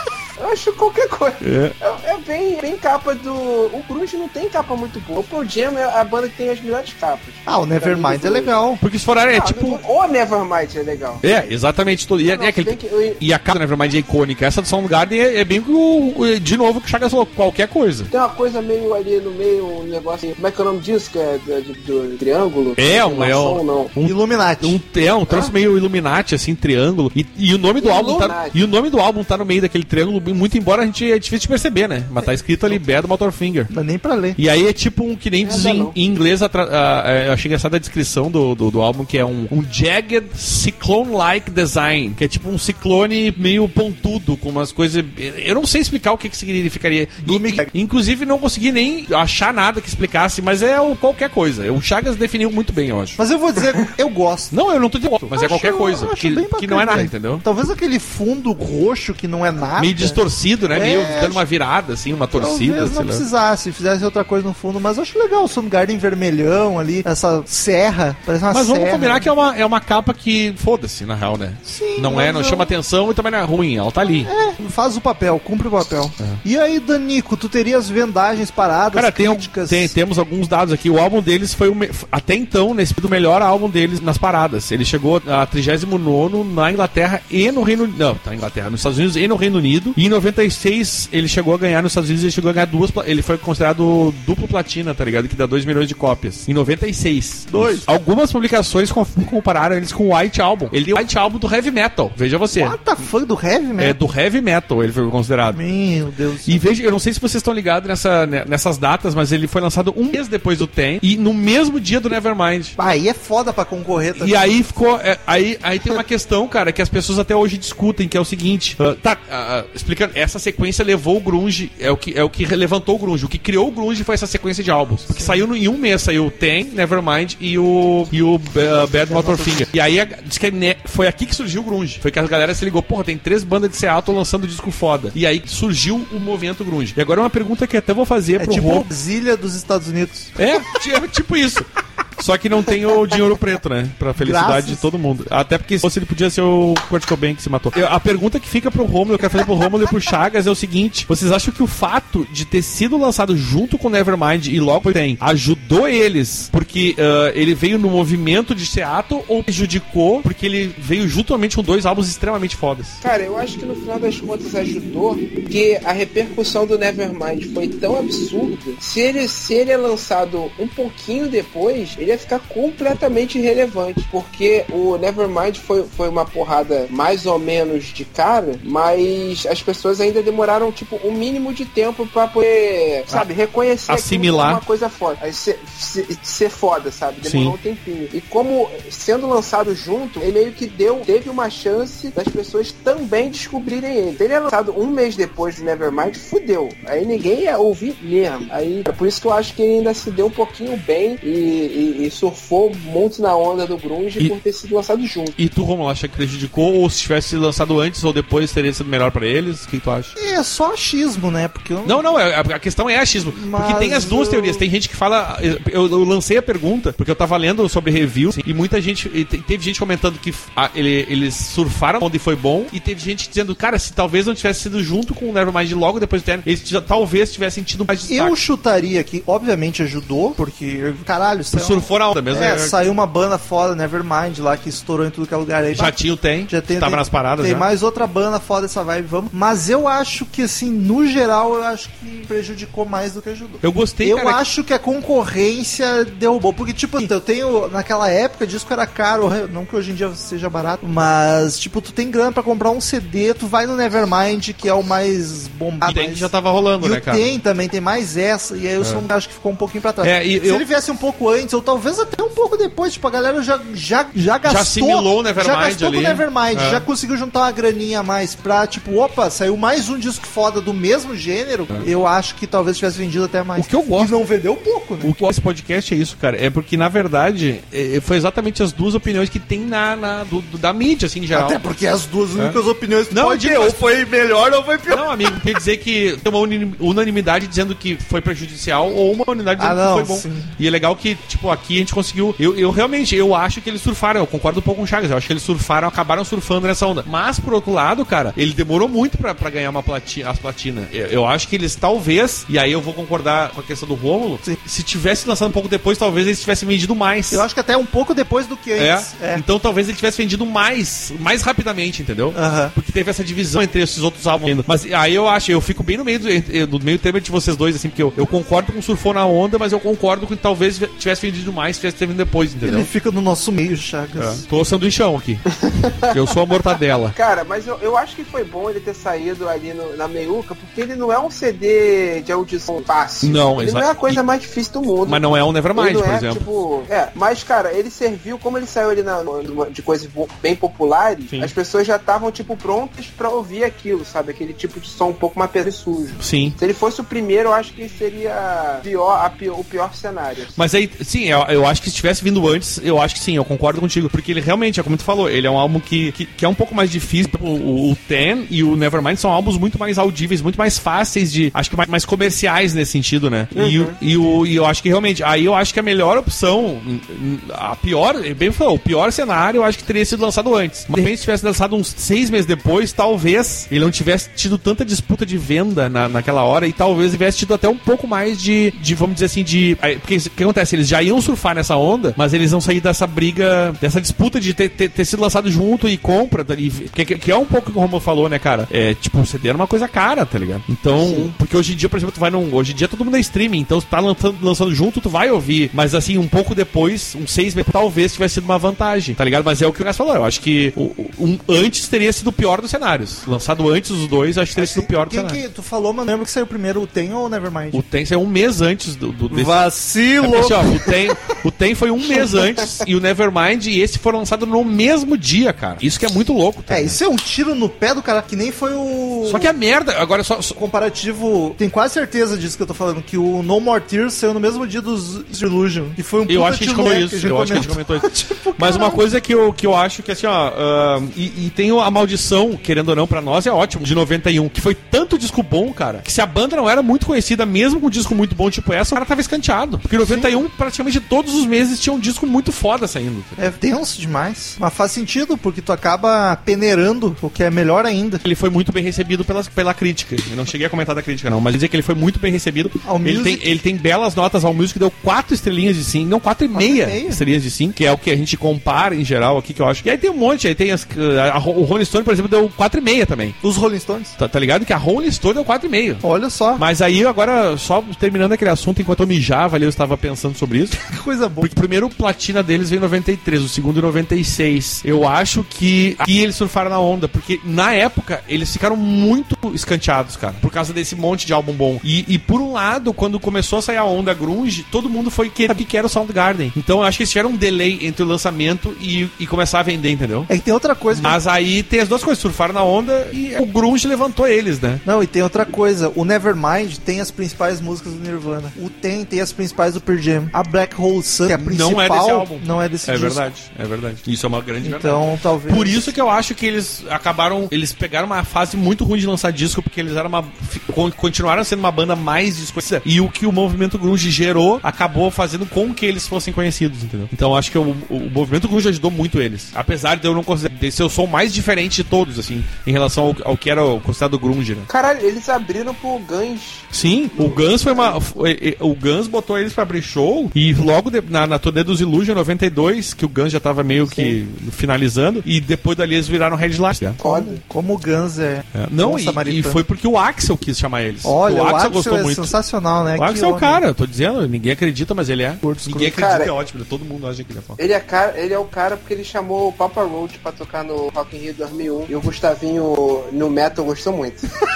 Eu acho qualquer coisa. É. Eu, é bem, bem capa do. O Grunge não tem capa muito boa. O Pearl Jam é a banda que tem as melhores capas. Ah, o Nevermind é legal. Porque se for olhar, é Ah, tipo. O Nevermind é legal. É, exatamente. Todo. E, é- Não, é aquele- se bem que eu- e a casa, na verdade, é icônica. Essa do Soundgarden é, é bem que o, o- de novo que o Chagas falou, qualquer coisa. Tem uma coisa meio ali no meio, um negócio. Como é que é o nome disso? Que é do, do- do triângulo? É, um- é Maçom, um- não. Um- Illuminati. Um, é, um troço meio Illuminati, assim, triângulo. E, e o nome do álbum tá, Illuminati. e o nome do álbum tá no meio daquele triângulo, muito embora a gente é difícil de perceber, né? Mas tá escrito ali Bad Motorfinger. Não é nem pra ler. E aí é tipo um que nem diz Nada em, não. em inglês, atra- a- a- eu achei engraçada a descrição do, do, do álbum, que é um, um jagged cyclone-like design, que é tipo um ciclone meio pontudo, com umas coisas. Eu não sei explicar o que, que significaria. E, inclusive, não consegui nem achar nada que explicasse, mas é o, qualquer coisa. O Chagas definiu muito bem, eu acho. Mas eu vou dizer, eu gosto. Não, eu não tô de volta, mas é Acho- qualquer coisa. acho Que, bem que não é bacana. nada, entendeu? Talvez aquele fundo roxo que não é nada. Meio distorcido, né? É, Meio dando acho- uma virada, assim, uma torcida. Talvez Sei não lá. precisasse, fizesse outra coisa no fundo, mas eu acho legal o Soundgarden vermelhão ali, essa serra, parece uma Mas serra. vamos combinar que é uma, é uma capa que foda-se, na real, né? Sim, não é, mas não eu- chama atenção e também não é ruim, ela tá ali. É, faz o papel, cumpre o papel. E aí, Danico, tu terias vendagens paradas, É. Cara, tem, um- críticas? tem- temos alguns dados aqui. O álbum deles foi o me- até então, nesse período, o melhor álbum deles nas paradas. Ele chegou a 39 na Inglaterra e no Reino Unido. Não, na Inglaterra, nos Estados Unidos e no Reino Unido. E em 96 ele chegou a ganhar nos Estados Unidos, ele chegou a ganhar duas. pla- Ele foi considerado duplo platina, tá ligado? Que dá 2 milhões de cópias. Em 96. Dois. Algumas publicações conf- compararam eles com o White Album. Ele é o White Album do Heavy Metal. Veja você. What the fuck do heavy, É man? do Heavy Metal, ele foi considerado. Meu Deus. E veja, eu não sei se vocês estão ligados nessa, né, nessas datas, mas ele foi lançado um mês depois do Ten e no mesmo dia do Nevermind. Aí é foda pra concorrer também. E aí ficou. é, aí, aí tem uma questão, cara, que as pessoas até hoje discutem, que é o seguinte. ah, tá, ah, ah, explicando, essa sequência levou o Grunge, é o, que, é o que levantou o Grunge. O que criou o Grunge foi essa sequência de álbuns. Porque saiu no- em um mês, saiu o Ten, Nevermind e o, e o ah, Bad Motorfinger. E aí a- diz que né, foi aqui que surgiu o Grunge. Foi que a galera se ligou, porra, tem três bandas de Seattle lançando disco foda. E aí surgiu o movimento Grunge. E agora uma pergunta que até vou fazer é pro tipo Rô. Brasília dos Estados Unidos. É, ti- é tipo isso. Só que não tem o dinheiro preto, né? Pra felicidade Graças. de todo mundo. Até porque se fosse, ele podia ser o Kurt Cobain que se matou. Eu- a pergunta que fica pro Romulo, eu quero fazer pro Romulo e pro Chagas é o seguinte: vocês acham que o fato de ter sido lançado junto com Nevermind e logo tem ajudou eles porque ah, ele veio no movimento de Seattle ou prejudicou porque ele veio juntamente com dois álbuns extremamente fodas? Cara, eu acho que no final das contas ajudou, porque a repercussão do Nevermind foi tão absurda. Se ele, se ele é lançado um pouquinho depois, ele ia ficar completamente irrelevante, porque o Nevermind foi, foi uma porrada mais ou menos de cara, mas as pessoas ainda demoraram, tipo, o mínimo de tempo pra poder, sabe, reconhecer aquilo assimilar. como uma coisa foda. Aí ser, ser, ser foda, sabe? Demorou Sim. um tempinho. E como sendo lançado junto, ele meio que deu, teve uma chance das pessoas também descobrirem ele. Se Ele é lançado um mês depois do Nevermind, fudeu. Aí ninguém ia ouvir mesmo. Aí é por isso que eu acho que ele ainda se deu um pouquinho bem e, e- e surfou muito na onda do Grunge E- por ter sido lançado junto. E tu, Romulo, acha que prejudicou ou se tivesse lançado antes ou depois teria sido melhor pra eles? O que tu acha? É só achismo, né? Porque eu Não, não, é- a a questão é achismo. porque Mas tem as duas eu- teorias. Tem gente que fala. Eu, eu lancei a pergunta, porque eu tava lendo sobre review, assim, e muita gente. e te- teve gente comentando que ah, ele- eles surfaram onde foi bom, e teve gente dizendo, cara, se talvez não tivesse sido junto com o Nevermind logo depois do Terno, eles já- talvez tivessem tido mais destaque. Eu chutaria que, obviamente, ajudou, porque, caralho, Por saiu, surfou na onda mesmo. é, né? saiu uma banda foda, Nevermind, lá, que estourou em tudo que é lugar aí. já tinha o Tem, Já tem, tava tem- nas paradas. Tem já. mais outra banda foda essa vibe, vamos. Mas eu acho que, assim, no geral, eu acho que prejudicou mais do que ajudou. Eu gostei, eu cara, que- acho que a concorrência derrubou. Porque, tipo, eu tenho. Naquela época, disco era caro. Não que hoje em dia seja barato. Mas, tipo, tu tem grana pra comprar um CD, tu vai no Nevermind, que é o mais bombado. o Tem mais- já tava rolando, e né, o cara? tem também, tem mais essa, e aí eu sou um acho que ficou um pouquinho pra trás. É, e Se eu- ele viesse um pouco antes, ou talvez até um pouco depois, tipo, a galera já, já, já gastou. assimilou o Nevermind Já gastou com ali. o Nevermind, É. já conseguiu juntar uma graninha a mais pra, tipo, opa, saiu mais um disco foda do mesmo gênero. Eu acho que talvez tivesse vendido até mais. É. O que eu gosto- E não vendeu pouco, né? O que esse podcast é isso, cara. É porque, na verdade, é- foi exatamente as duas opiniões que tem na, na- do- do- da mídia, assim, em geral. Até porque as duas únicas opiniões que É. Não, pode eu digo, ter, mas- ou foi melhor ou foi pior. Não, amigo, quer dizer que tem uma uni- unanimidade dizendo que foi prejudicial ou uma unanimidade Ah, dizendo não, que foi bom. sim. E é legal que, tipo, a, aqui a gente conseguiu. Eu, eu realmente, eu acho que eles surfaram, eu concordo um pouco com o Chagas, eu acho que eles surfaram, acabaram surfando nessa onda. Mas, por outro lado, cara, ele demorou muito pra, pra ganhar uma platina, as platinas. Eu, eu acho que eles talvez, e aí eu vou concordar com a questão do Rômulo, se, se tivesse lançado um pouco depois, talvez eles tivessem vendido mais. Eu acho que até um pouco depois do que É. antes. É. Então talvez ele tivesse vendido mais, mais rapidamente, entendeu? Aham. Porque teve essa divisão entre esses outros álbuns. ainda. Mas aí eu acho, eu fico bem no meio do, entre- do meio termo de vocês dois, assim, porque eu, eu concordo com o Surfou na Onda, mas eu concordo que talvez tivesse vendido mais, tivesse vendido depois, entendeu? Ele fica no nosso meio, Chagas. É. Tô sanduichão aqui. eu sou a mortadela. Cara, mas eu, eu acho que foi bom ele ter saído ali no- na meiuca, porque ele não é um CD de audição fácil. Não, ele exa- não é a coisa mais difícil do mundo. Mas não é um Nevermind, Ele não por é, exemplo. Tipo, é, mas cara, ele serviu, como ele saiu ali na, numa- de coisas bo- bem populares, Sim. as pessoas já estavam, tipo, prontas pra ouvir aquilo, sabe? Aquele tipo de som um pouco mais pesado e sujo. Sim. Se ele fosse o primeiro, eu acho que seria pior, a pior- o pior cenário. Mas aí, sim, eu, eu acho que se tivesse vindo antes, eu acho que sim, eu concordo contigo. Porque ele realmente, é como tu falou, ele é um álbum que, que, que é um pouco mais difícil. O, o, o Ten e o Nevermind são álbuns muito mais audíveis, muito mais fáceis de. Acho que mais, mais comerciais nesse sentido, né? E, o- e, o, e eu acho que realmente. Aí eu acho que a melhor opção, hum, hum, a pior, é bem falou, o pior cenário eu acho que teria sido lançado antes. Mas de repente, se tivesse lançado uns seis meses depois, talvez ele não tivesse tido tanta disputa de venda na, naquela hora e talvez tivesse tido até um pouco mais de, de vamos dizer assim, de. aí, Porque o que acontece? Eles já iam surfar nessa onda, mas eles vão sair dessa briga, dessa disputa de ter, ter, ter sido lançado junto e compra, tá, e, que, que- que é um pouco o que o Romulo falou, né, cara? É, tipo, o CD era uma coisa cara, tá ligado? Então, porque hoje em dia, por exemplo, tu vai num. Hoje em dia todo mundo é streaming, então se tá lançando, lançando junto, tu vai ouvir. Mas assim, um pouco depois, uns seis meses, talvez tivesse sido uma vantagem, tá ligado? Mas é o que o Gas falou, eu acho que o, o- um, antes teria sido o pior dos cenários. Lançado antes os dois, eu acho que teria sido o pior dos Quem cenários. que tu falou, mas não lembro que saiu primeiro o Tem ou o Nevermind? O Ten saiu um mês antes do, do desse- é Vacilo! porque, assim, ó, o, Ten, o Ten foi um mês antes e o Nevermind e esse foram lançados no mesmo dia, cara. Isso que é muito louco. tá É, ligado? isso é um tiro no pé do cara, que nem foi o. Só que a merda, agora só. só- o comparativo. Tem quase certeza disso que eu tô falando, que o No More Tears saiu no mesmo dia dos Illusion. E foi um eu puta acho que a gente tiro no pé, comentou isso. Eu acho que a gente comentou. comentou isso. Mas uma coisa que eu, que eu acho que assim, ó. ahn, e, e tem a maldição, querendo ou não, pra nós, é ótimo, de 91. Que foi tanto disco bom, cara, que se a banda não era muito conhecida, mesmo com um disco muito bom tipo essa, o cara tava escanteado. Porque em 91, praticamente todos os meses, tinha um disco muito foda saindo. tá É denso demais. Mas faz sentido, porque tu acaba peneirando, o que é melhor ainda. Ele foi muito bem recebido pela, pela crítica. Eu não cheguei a comentar da crítica, não, mas dizer que ele foi muito bem recebido. Ao ele, tem, Music. ele tem belas notas ao Music, deu quatro estrelinhas de sim, não, quatro e Quatro e meia, meia. estrelinhas de sim, que é o que a gente compara em geral aqui, que eu acho. E aí tem um monte, aí tem as, a- a- o Rolling Stone, por exemplo, deu quatro e meia também. Os Rolling Stones. Tá, tá ligado? Que a Rolling Stone deu quatro e meio. Olha só, Mas aí, agora, só terminando aquele assunto, enquanto eu mijava ali, eu estava pensando sobre isso. que coisa boa. Porque o primeiro platina deles veio em 93, o segundo em 96. Eu acho que aqui eles surfaram na onda, porque na época eles ficaram muito escanteados, cara, por causa desse monte de álbum bom. E, e por um lado, quando começou a sair a onda grunge, todo mundo foi querer saber que era o Soundgarden. Então eu acho que eles tiveram um delay entre o lançamento e, e começar a vender, entendeu? É que tem outra coisa. que- Mas aí tem as duas coisas, surfaram na onda e o grunge levantou eles, né? Não, e tem outra coisa. O Nevermind tem as principais músicas do Nirvana. O Tem tem as principais do Pearl Jam. A Black Hole Sun, que é a principal, Não é desse álbum. Não é desse É disco. verdade, é verdade. Isso é uma grande verdade. Então, talvez... Por isso que eu acho que eles acabaram. Eles pegaram uma fase muito ruim de lançar disco, porque eles eram uma. fi- con- continuaram sendo uma banda mais desconhecida. E o que o movimento Grunge gerou acabou fazendo com que eles fossem conhecidos, entendeu? Então eu acho que o, o movimento Grunge ajudou muito eles. Apesar de eu não considerar. de ser o som mais diferente de todos, assim, em relação ao, ao que era o considerado Grunge, né? Caralho, eles abriram pro Guns. Sim, o Guns foi uma. foi- e- O Guns botou eles pra abrir show e logo de- na, na turnê dos Illusion 92, que o Guns já tava meio que finalizando, e depois dali eles viraram headliners. né? Foda. Como o Guns é... É, Não, bom e, e samaritano. foi porque o Axel quis chamar eles. Olha, o Axel, é gostou muito. sensacional, né? O Axel Que é o homem. cara, eu tô dizendo, ninguém acredita, mas ele é. Gordo escroto. ninguém acredita, Cara, é ótimo, todo mundo acha que ele é foda. Ele é, cara, ele é o cara porque ele chamou o Papa Roach pra tocar no Rock in Rio 2001 e o Gustavinho no Metal gostou muito.